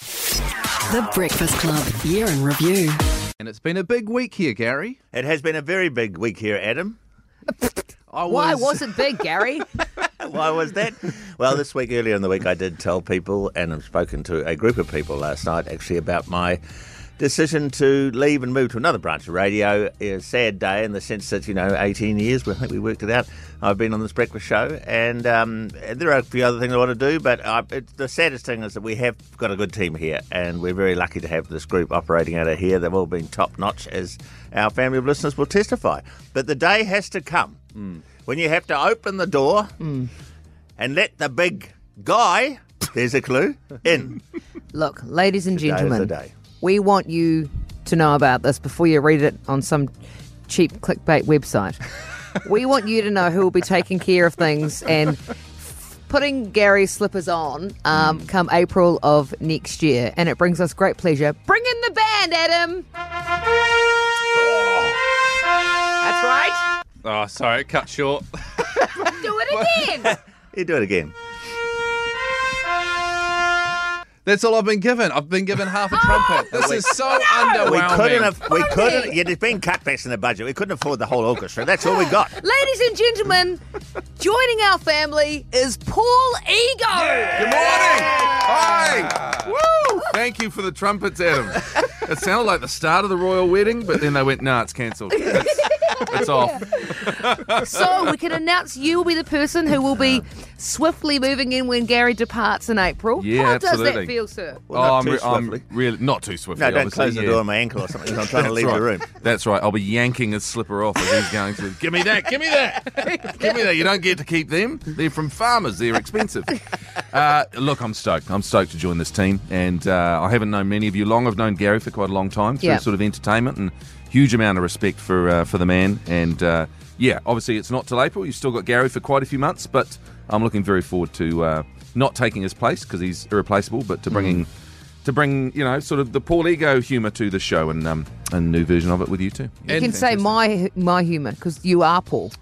The Breakfast Club Year in Review. And it's been a big week here, Gary. It has been a very big week here, Adam. I Why was it big, Gary? Why was that? Well, this week, earlier in the week, I did tell people, and I've spoken to a group of people last night actually about my decision to leave and move to another branch of radio. Is a sad day in the sense that, you know, 18 years, I think we worked it out. I've been on this breakfast show, and um, there are a few other things I want to do, but I, it, the saddest thing is that we have got a good team here, and we're very lucky to have this group operating out of here. They've all been top notch, as our family of listeners will testify. But the day has to come when you have to open the door and let the big guy, there's a clue, in. Look, ladies and Today gentlemen, day. We want you to know about this before you read it on some cheap clickbait website. we want you to know who will be taking care of things and putting Gary's slippers on um, come April of next year. And it brings us great pleasure. Bring in the band, Adam. That's right. Oh, sorry, cut short. Do it again. You do it again. That's all I've been given. I've been given half a oh, trumpet. This is so underwhelming. We couldn't have. We couldn't. Yeah, there's been cutbacks in the budget. We couldn't afford the whole orchestra. That's all we got. Ladies and gentlemen, joining our family is Paul Ego. Good morning. Hi. Woo. Thank you for the trumpets, Adam. It sounded like the start of the royal wedding, but then they went, nah, it's cancelled. It's, it's off. So we can announce you will be the person who will be swiftly moving in when Gary departs in April. Yeah, How does that feel, sir? Well, oh, not I'm, too re- I'm really not too swiftly. No, don't close the yeah. door on my ankle or something. 'cause I'm trying to leave That's the room. That's right. I'll be yanking his slipper off as he's going to. Give me that. Give me that. give me that. You don't get to keep them. They're from farmers. They're expensive. Uh, look, I'm stoked. I'm stoked to join this team, and uh, I haven't known many of you long. I've known Gary for quite a long time through Yeah. sort of entertainment, and huge amount of respect for uh, for the man. And uh, yeah, obviously it's not till April. You've still got Gary for quite a few months, but I'm looking very forward to uh, not taking his place because he's irreplaceable, but to bringing. To bring, you know, sort of the Paul Ego humour to the show and um, a new version of it with you too. You can say my my humour because you are Paul.